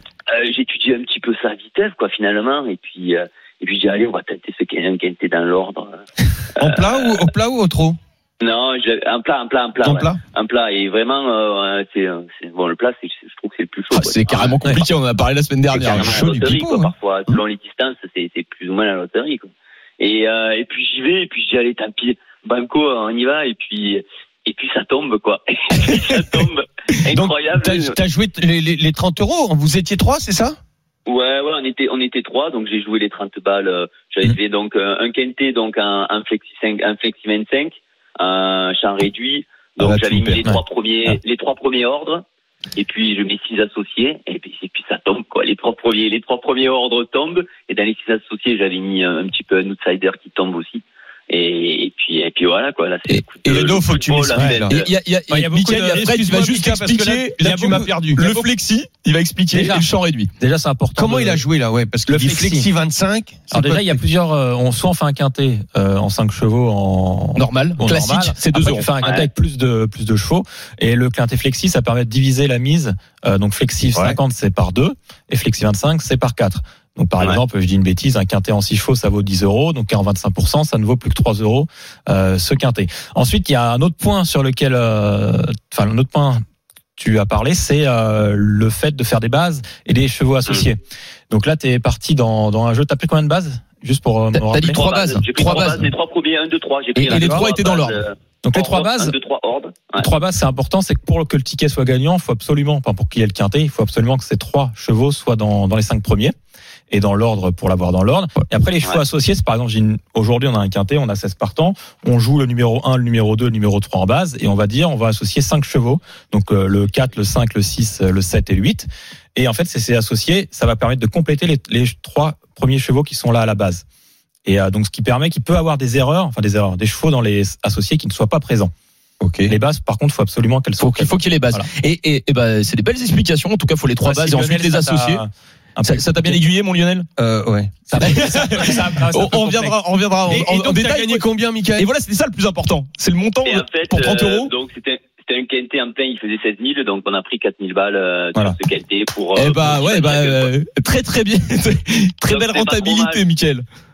euh, j'étudie un petit peu sa vitesse, quoi, finalement. Et puis, euh, et puis j'ai allez, on va tenter ce qu'un quintet dans l'ordre. En plat ou au plat ou au trot Non, je l'avais- un plat, un plat, un plat, En ouais. plat. un plat. Et vraiment, euh, ouais, c'est, c'est- bon, le plat, c'est, je trouve que c'est le plus chaud. Ah, quoi. c'est carrément ouais. compliqué, on en a parlé la semaine C'est dernière. carrément la Chaud du loterie, pipeau, quoi, hein. parfois. Selon les distances, c'est, c'est plus ou moins la loterie, quoi. Et, euh, et puis j'y vais, et puis je dis, allez, tant pis, banco, on y va, et puis, et puis ça tombe, quoi. ça tombe. Donc, Incroyable. t'as t'as joué t- les, les, les 30 euros. Vous étiez trois, c'est ça Ouais, ouais, on était, on était trois, donc j'ai joué les 30 balles. euh, J'avais fait donc euh, un quintet, donc un, un flexi 5, un flexi 25, un champ réduit. Donc Ah, bah, tu j'avais me mis les perds. trois premiers, Ah. les trois premiers ordres. Et puis je mets six associés, et puis, et puis ça tombe quoi. Les trois premiers, les trois premiers ordres tombent, et dans les six associés, j'avais mis euh, un petit peu un outsider qui tombe aussi. Et, et puis, et puis voilà quoi. Là, c'est Et- coup et de- le dos, le faut que tu football, mets la ça, fête. là. Il y a, il y a, Ouais, Bah, il y a beaucoup Mickaël, de- il y a Fred, il va excuse-moi, juste Mickaël, parce que expliquer. là, Là, il y a tu m'as beaucoup- perdu. il y a Le beaucoup- flexi, il va expliquer. Déjà. Et le champ réduit. Déjà, c'est important. Comment de- il a joué là Ouais, parce que Le le dit flexi. flexi 25. c'est Alors pas- déjà, il y a plusieurs. euh, on soit on fait un quintet euh, en 5 chevaux en Normal, Bon, classique, normal. c'est 2 Après, euros. Tu fais un quintet Ouais. avec plus de plus de chevaux et le quintet flexi, ça permet de diviser la mise. Euh, donc flexi Ouais. 50 c'est par 2 et flexi 25 c'est par 4. Donc par Ouais. exemple, je dis une bêtise, un quintet en 6 chevaux, ça vaut 10 euros, donc en 25%, ça ne vaut plus que 3 euros euh, ce quintet. Ensuite, il y a un autre point sur lequel, euh, enfin un autre point tu as parlé, c'est euh, le fait de faire des bases et des chevaux associés. Mmh. Donc là, tu es parti dans, dans un jeu. T'as pris combien de bases Juste pour euh, me T'as- t'as dit rappeler. trois bases, J'ai pris trois trois bases. bases. Les trois premiers, un, deux, trois. J'ai Et- pris et la les trois base, étaient dans l'ordre. euh, Donc les hors trois ordre, bases, Un, deux, trois ordres. les trois bases, c'est important, c'est que pour que le ticket soit gagnant, il faut absolument, enfin pour qu'il y ait le quintet, il faut absolument que ces trois chevaux soient dans, dans les cinq premiers et dans l'ordre pour l'avoir dans l'ordre. Et après les chevaux Ouais. associés, c'est par exemple, j'ai une- aujourd'hui on a un quintet, on a 16 partants, on joue le numéro 1, le numéro 2, le numéro 3 en base et on va dire on va associer cinq chevaux, donc euh, le 4, le 5, le 6, euh, le 7 et le 8. Et en fait, c'est ces associés, ça va permettre de compléter les, les trois premiers chevaux qui sont là à la base. Et euh, donc ce qui permet qu'il peut avoir des erreurs, enfin des erreurs, des chevaux dans les associés qui ne soient pas présents. Ok. Les bases, par contre, faut absolument qu'elles soient. Faut qu'il faut qu'il y ait les bases. Voilà. Et, et, et ben, c'est des belles explications. En tout cas, faut les trois Ça, bases si et ensuite Lionel, les ça t'a- associer. un peu Ça ça t'a bien aiguillé, mon Lionel Euh, ouais. On on reviendra, on reviendra en, Et- et en- en donc, t'as détail. gagné combien, Michael Et voilà, c'était ça le plus important. C'est le montant Et en fait, pour 30 euh, euros. donc c'était c'était un quintet en plein, il faisait 16 000, donc on a pris 4 000 balles euh, Voilà. sur ce quintet pour. Eh euh, bah pour- ouais, bah euh, très très bien, très Donc, belle c'est pas trop rentabilité, mal. Michael.